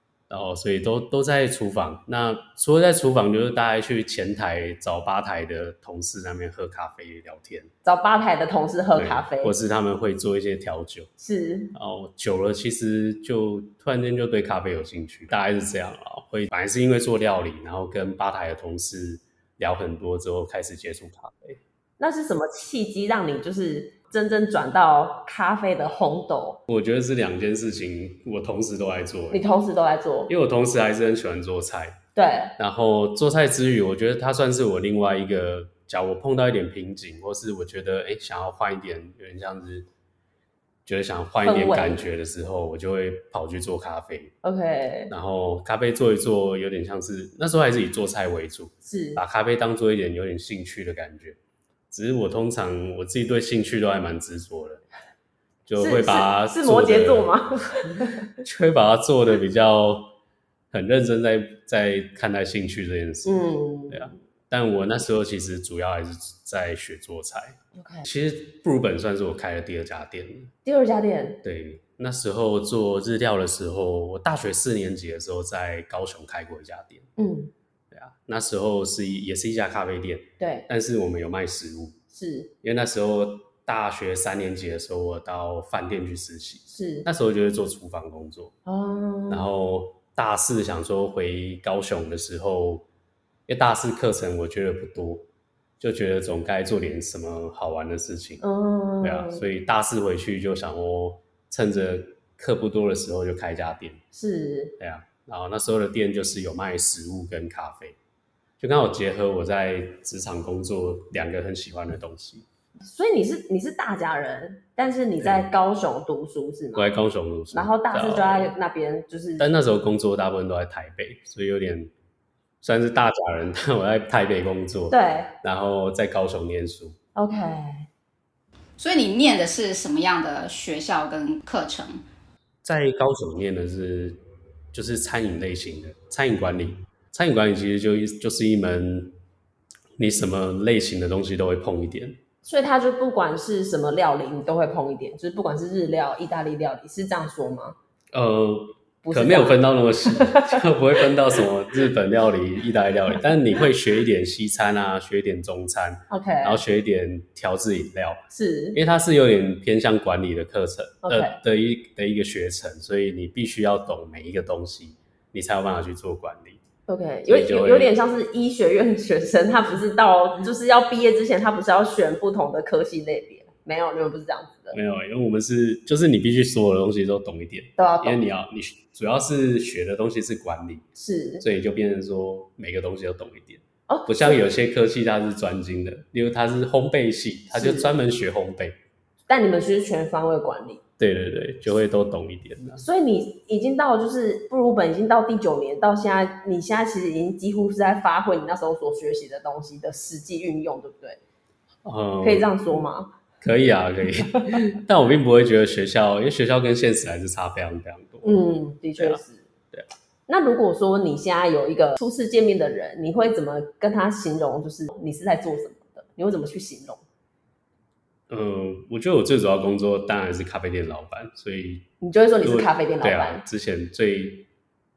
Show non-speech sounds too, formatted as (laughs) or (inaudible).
然后所以都都在厨房。那除了在厨房，就是大家去前台找吧台的同事那边喝咖啡聊天，找吧台的同事喝咖啡对或是他们会做一些调酒。是，然后久了，其实就突然间就对咖啡有兴趣，大概是这样啊。会本来是因为做料理，然后跟吧台的同事聊很多之后，开始接触咖啡。那是什么契机让你就是真正转到咖啡的烘豆？我觉得是两件事情，我同时都在做，你同时都在做，因为我同时还是很喜欢做菜，对，然后做菜之余，我觉得它算是我另外一个，假如我碰到一点瓶颈，或是我觉得哎想要换一点，有点像是觉得想换一点氛围感觉的时候，我就会跑去做咖啡。 ，OK，然后咖啡做一做，有点像是那时候还是以做菜为主，是，把咖啡当做一点有点兴趣的感觉。只是我通常我自己对兴趣都还蛮执着的，就是会把它是是做摩得羯座吗？ (laughs) (laughs) 就会把它做的比较很认真在在看待兴趣这件事。嗯对啊但我那时候其实主要还是在学做菜。 ，OK，其实布鲁本算是我开的第二家店了。第二家店对，那时候做日料的时候，我大学四年级的时候在高雄开过一家店。嗯，对啊，那时候是一也是一家咖啡店，对，但是我们有卖食物，是因为那时候大学三年级的时候，我到饭店去实习，是，那时候就是做厨房工作。然哦，后大四想说回高雄的时候，因为大四课程我觉得不多，就觉得总该做点什么好玩的事情，嗯，对啊，所以大四回去就想哦，趁着课不多的时候就开一家店，是，对啊，然后那时候的店就是有卖食物跟咖啡，就刚好结合我在职场工作两个很喜欢的东西，所以你是你是大家人，但是你在对高雄读书是我吗？在高雄读书，然后大致就到在那边，就是但那时候工作大部分都在台北，所以有点算是大假人，但我在台北工作，，对然后在高雄念书。 ，OK，所以你念的是什么样的学校跟课程？在高手念的是就是餐饮类型的餐饮管理，餐饮管理其实就就是一门你什么类型的东西都会碰一点，所以他就不管是什么料理，你都会碰一点，就是不管是日料、意大利料理，是这样说吗？呃，不是可能没有分到那么细， (laughs) 就不会分到什么日本料理、意大利料理，但你会学一点西餐啊，学一点中餐， ，OK，然后学一点调制饮料，是因为它是有点偏向管理的课程 OK 呃的一的一个学程，所以你必须要懂每一个东西，你才有办法去做管理。 OK，所有以就有会有点像是医学院学生，他不是到就是要毕业之前，他不是要选不同的科系类别？没有，你们不是这样子的，没有，欸因为我们是就是你必须所有的东西都懂一点，都要因为懂你要你主要是学的东西是管理，是所以就变成说每个东西都懂一点。哦不像有些科系它是专精的，例如它是烘焙系，它就是专门学烘焙。但你们是全方位管理，对对对，就会都懂一点的。所以你已经到就是布鲁本已经到第九年，到现在，你现在其实已经几乎是在发挥你那时候所学习的东西的实际运用，对不对？嗯，可以这样说吗？可以啊，可以。 (laughs) 但我并不会觉得学校，因为学校跟现实还是差非常非常多。嗯，的确对啊是。对那如果说你现在有一个初次见面的人，你会怎么跟他形容？就是你是在做什么的？你会怎么去形容？嗯，我觉得我最主要工作当然是咖啡店老板，所以你就会说你是对咖啡店老对板。啊，之前最